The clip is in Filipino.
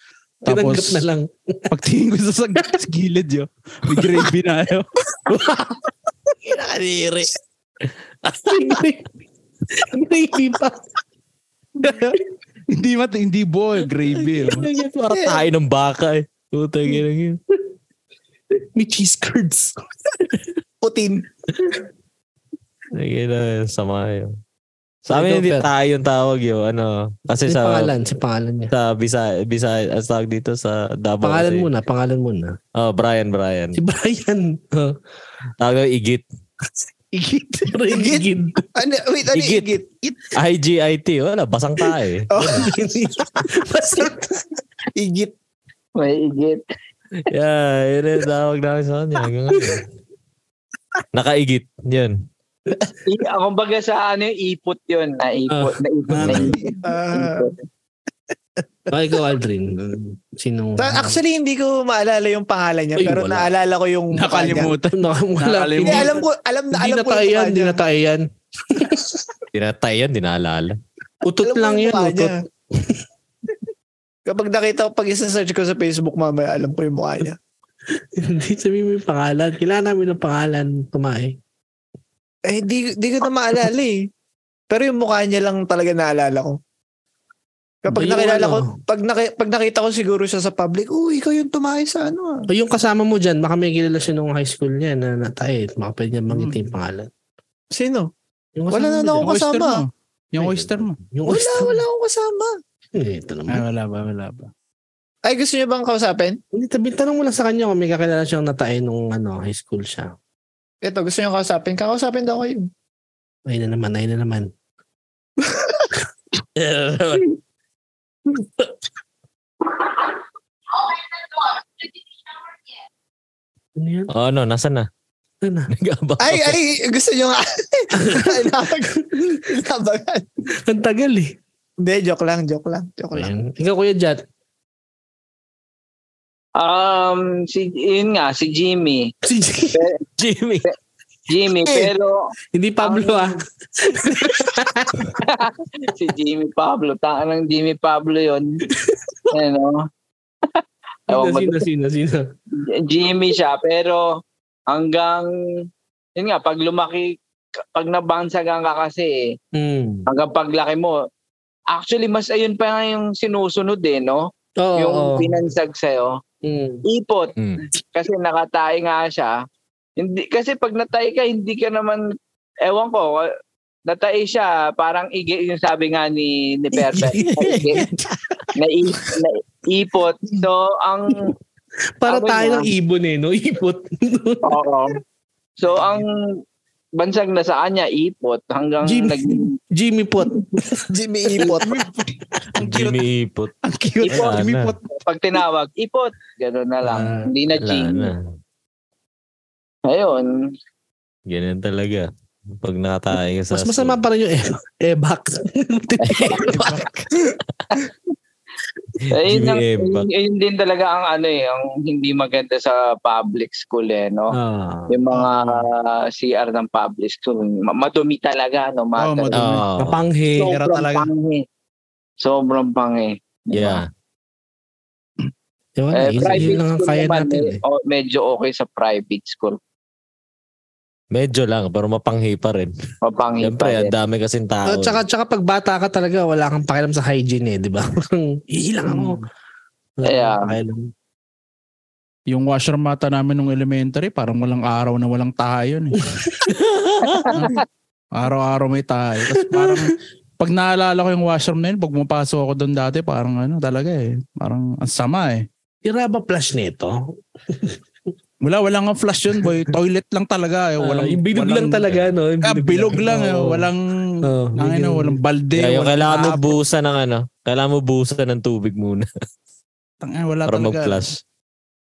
Tapos Tinanggap na lang. pagtingin ko sa, sag- sa gilid yo. May gravy na yo. Kinakadiri. Gravy pa. hindi mat hindi boy gravy yo. Para tayo ng baka eh. Puta, Hmm. ginang yun. May cheese curds. Putin. Sige na, sama yun. Ay, Sa amin, hindi Doper. tayo yung tawag yun. Ano, kasi Si sa, pangalan, si pangalan niya. sa Bisa, Bisa, as tawag dito sa Davao. Pangalan kasi- muna, pangalan muna. Oh, Brian, Brian. Si Brian. Oh. Tawag na Igit. Rigid. Ano, wait, ano Igit. igit? Oh. IGIT. Wala, basang tayo eh. Igit. May igit. yeah, yun yung tawag namin sa kanya. Hanggang ngayon. Nakaigit. Yun. I- Kumbaga sa ano yung ipot yun. Naipot, naipot, naipot. Ah, Ay, ikaw, Aldrin. Sino? ta- actually, hindi ko maalala yung pangalan niya, Ay, pero wala. naalala ko yung mukha niya. Nakalimutan. Nakamula. Nakalimutan. Hindi, alam ko, alam na, Hindi alam na ko tayo yung yan, mukha hindi niya. na tayo yan. Tinatay yan, dinaalala. Utot Alam ko lang yung yan, oh. mukha utot. niya. Kapag nakita ko, pag isa-search ko sa Facebook mamaya, alam ko yung mukha niya. Hindi, sabihin mo yung pangalan. Kailangan namin ng pangalan tumae. Eh, di, di ko na maalala eh. Pero yung mukha niya lang talaga naalala ko. Kapag Ba, yung nakilala ano? ko, pag, naki- pag nakita ko siguro siya sa public, uy, ikaw yung tumahay sa ano ah. O yung kasama mo dyan, baka may kilala siya nung high school niya na natae. at Baka pwede niya mangitin yung pangalan. Sino? Yung Wala kasama na mo ako dyan. kasama. mo. Yung Ay, oyster mo. Yung Wala, wala akong kasama. Eh, Ito naman. Ay, wala ba, wala ba. Ay, gusto niyo bang kausapin? Hindi, tabi, tanong mo lang sa kanya kung may kakilala siyang natae nung ano, high school siya. Ito, gusto niyo kausapin? Kakausapin daw kayo. Ayun na naman, ayun na naman. ano yan? Oh, ano, nasa na? Ano na? Nag-aabang Ay, ako. ay, gusto nyo nga. Ay, nakapag- Nabagal. Ang tagal eh. Hindi, joke lang, joke lang, joke lang. Ayan. Ikaw Kuya Jat. Um, si, yun nga, si Jimmy. Si Jimmy. Jimmy, pero um, Hindi Pablo ah. si Jimmy Pablo, tangan ng Jimmy Pablo yun. ano? Ewan ko, Sino, sino, sino? Jimmy siya, pero hanggang, yun nga, pag lumaki, pag nabansagan ka kasi, eh, Hmm. hanggang paglaki mo, actually, mas ayun pa nga yung sinusunod eh, no? Oo. yung oo. pinansag sa'yo. Hmm. Ipot, Mm. kasi nakatay nga siya. Hindi, kasi pag natay ka, hindi ka naman, ewan ko, natay siya, parang igi, yung sabi nga ni, ni Perfect. na, na, ipot. So, ang Para Tama tayo yan. ng ibon eh, no? Ipot. Oo. So, ang bansag na sa kanya, ipot, hanggang Jimmy. naging Jimmy Pot. Jimmy Ipot. Jimmy Ipot. Ang cute. Jimmy Ipot. Wala na. Pot. pag tinawag, ipot. Ganun na lang. Ah, Hindi na Wala na. Jimmy. Ayun. Ganyan talaga. Pag nakatae ka sa... Mas masama pa rin yung e- Ebak. Ayun, Jimmy Eh, ang, Ebak. ayun- ayun din talaga ang ano eh, ang hindi maganda sa public school eh, no? Ah. Yung mga CR ng public school, ma- madumi talaga, no? Mga Oo, talaga. madumi. Oh, Kapanghe. Pera Sobrang talaga. pangi. Sobrang pangi. yeah. Diba? Eh, yun, private yun lang ang school kaya naman, natin eh, eh. o- medyo okay sa private school. Medyo lang, pero mapanghi pa rin. Mapanghi pa Siyempre, rin. ang dami kasing Oh, tao. tsaka, tsaka pag bata ka talaga, wala kang pakialam sa hygiene eh, di ba? Iilang ako. Hmm. Wala kang Yeah. pakialam. Yung washer mata namin nung elementary, parang walang araw na walang tayo. Eh. Araw-araw may tayo. Tapos parang, pag naalala ko yung washer na yun, pag mapasok ako doon dati, parang ano talaga eh. Parang ang sama eh. Tira ba flash nito? Wala, wala nga flush yun boy. Toilet lang talaga eh. Walang, Ah, yung bilog lang walang- talaga, no? Yung Ah, bilog lang eh. Oo. Walang, Oo, ang ina, bilog. walang balde. Kaya walang kailangan mo tap. busa ng ano. Kailangan mo busa ng tubig muna Tang- eh, wala para talaga. mag-flush.